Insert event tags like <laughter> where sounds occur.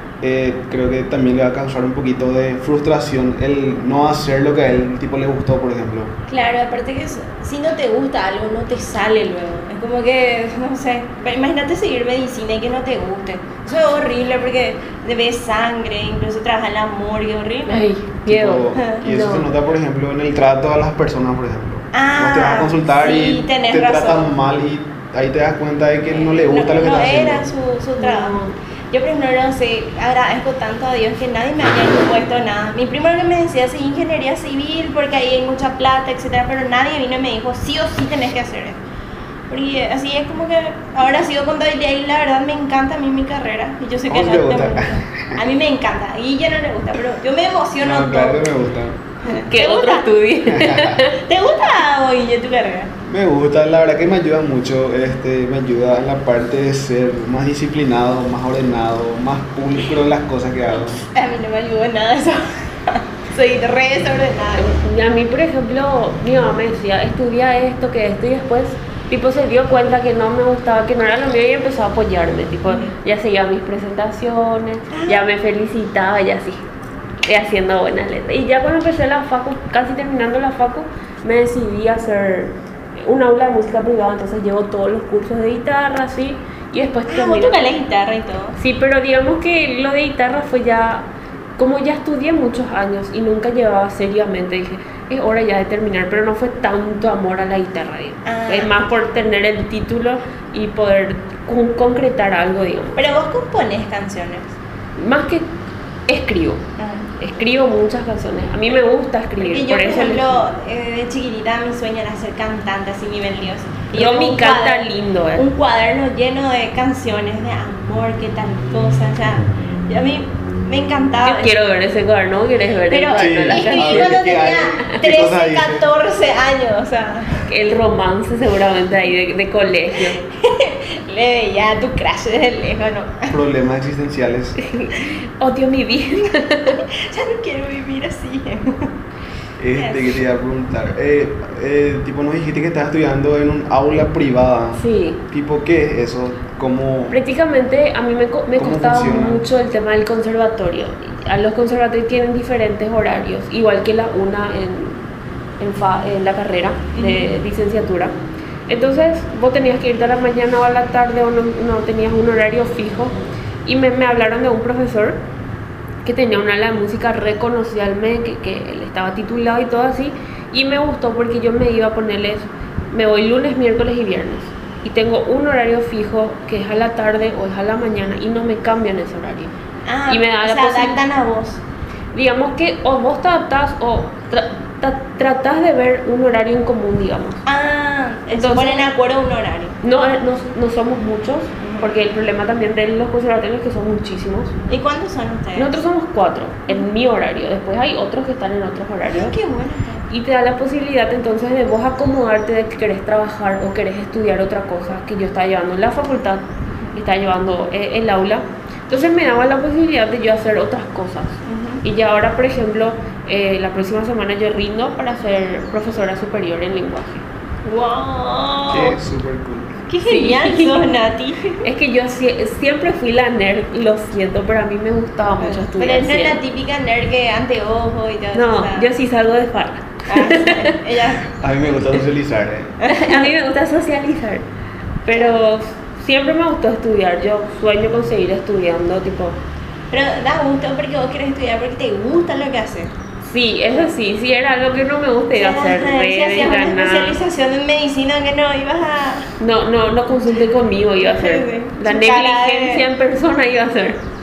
eh, creo que también le va a causar un poquito de frustración el no hacer lo que a él tipo le gustó, por ejemplo. Claro, aparte que es- si no te gusta algo, no te sale luego. Es como que, no sé, pero imagínate seguir medicina y que no te guste. Eso es horrible porque te ves sangre, incluso trabajar en la morgue, horrible. Ay, miedo. <laughs> Tipo, y eso se No. nota, por ejemplo, en el trato a las personas, por ejemplo. Ah, Vos te vas a consultar sí, y tenés te razón. Eh, tratan mal y ahí te das cuenta de que no le gusta no, lo que no está era haciendo. su, su trabajo. Yo, por ejemplo, no sé, agradezco tanto a Dios que nadie me haya impuesto nada. Mi primo lo que me decía, sí, ingeniería civil, porque ahí hay mucha plata, etcétera, pero nadie vino y me dijo, sí o sí tenés que hacer eso. Porque así es como que ahora sigo con contabilidad y la verdad me encanta a mí mi carrera. Y yo sé que ¿A vos no te no me gusta? A mí me encanta, a Guille no le gusta, pero yo me emociono No, todo. Ah, claro <laughs> que me gusta. Que ¿Te otro gusta? estudie. <laughs> ¿Te gusta, Guille, tu carrera? Me gusta, la verdad que me ayuda mucho, este, me ayuda en la parte de ser más disciplinado, más ordenado, más pulcro en las cosas que hago. A mí no me ayudó en nada eso. <laughs> Soy re desordenada. Y a mí, por ejemplo, mi mamá me decía, estudia esto, que esto, y después, tipo, se dio cuenta que no me gustaba, que no era lo mío, y empezó a apoyarme, tipo, ya seguía mis presentaciones, Ah. ya me felicitaba, y así, y haciendo buenas letras. Y ya cuando empecé la facu, casi terminando la facu, me decidí a hacer un aula de música privada, entonces llevo todos los cursos de guitarra, así, y después Ah, vos termino- tocas la guitarra y todo. Sí, pero digamos que lo de guitarra fue ya, como ya estudié muchos años y nunca llevaba seriamente, dije, es hora ya de terminar, pero no fue tanto amor a la guitarra, digamos. Ah. es más por tener el título y poder con- concretar algo, digamos. Pero vos compones canciones. Más que escribo, escribo muchas canciones, a mí me gusta escribir, Y yo, por eso le- ejemplo, eh, de chiquitita mi sueño era ser cantante, así nivel Dios. Y yo tengo mi un canta cuaderno- lindo, eh. Un cuaderno lleno de canciones de amor, qué tal cosa, o sea, yo a mí me encantaba. Yo quiero ver ese cuaderno, ¿vos ¿querés ver Pero Sí. el cuaderno? de las escribí a ver canciones? cuando qué hay, tenía qué cosas 13, dice. 14 años, o sea, El romance seguramente ahí de- de colegio. le veía a tu crush desde lejos, no. Problemas existenciales. <laughs> Odio mi vida. Ya no quiero vivir <laughs> así. Este, que te iba a preguntar. Eh, eh, tipo, nos dijiste que estás estudiando en un aula privada. Sí. Tipo, ¿qué es eso? ¿Cómo? Prácticamente a mí me, co- me ¿Cómo costaba funciona? mucho el tema del conservatorio. A los conservatorios tienen diferentes horarios, igual que la una en, en, fa- en la carrera de licenciatura. Entonces vos tenías que irte a la mañana o a la tarde o no, no tenías un horario fijo. Y me, me hablaron de un profesor que tenía una ala de música reconocida al MEC, que, que él estaba titulado y todo así. Y me gustó porque yo me iba a ponerles, me voy lunes, miércoles y viernes. Y tengo un horario fijo que es a la tarde o es a la mañana y no me cambian ese horario. Ah, Y me da o la sea, posi- adaptan a vos. Digamos que o vos te adaptás o tra- tra- tratás de ver un horario en común, digamos. Ah, se Entonces- ponen de acuerdo un horario. No, eh, no, no somos muchos, porque el problema también de los conservatorios es que son muchísimos. ¿Y cuántos son ustedes? Nosotros somos cuatro en mi horario, después hay otros que están en otros horarios. Ay, qué bueno. pues. y te da la posibilidad entonces de vos acomodarte de que querés trabajar o querés estudiar otra cosa que yo estaba llevando en la facultad, estaba llevando eh, el aula. Entonces me daba la posibilidad de yo hacer otras cosas. Ujú. Y ya ahora, por ejemplo, eh, la próxima semana yo rindo para ser profesora superior en lenguaje. Wow. Qué Oh. súper cool. Qué genial Sí. sos, <laughs> Nati. Es que yo sie- siempre fui la nerd, lo siento, pero a mí me gustaba mucho estudiar. Pero no es la siempre. típica nerd que anteojo y todo no, o sea. yo sí salgo de farra. <laughs> Ah, sí. Ella. A mí me gusta socializar, eh. A mí me gusta socializar, pero siempre me gustó estudiar. Yo sueño con seguir estudiando, tipo, Pero da gusto porque vos querés estudiar porque te gusta lo que haces. sí, eso sí, sí era algo que no me gusta iba a hacer Ajá, si redes, hacías una ganar. especialización en medicina que no ibas a. No, no, no consulté conmigo, iba a hacer. Sí, La su cara de- negligencia en persona iba a hacer.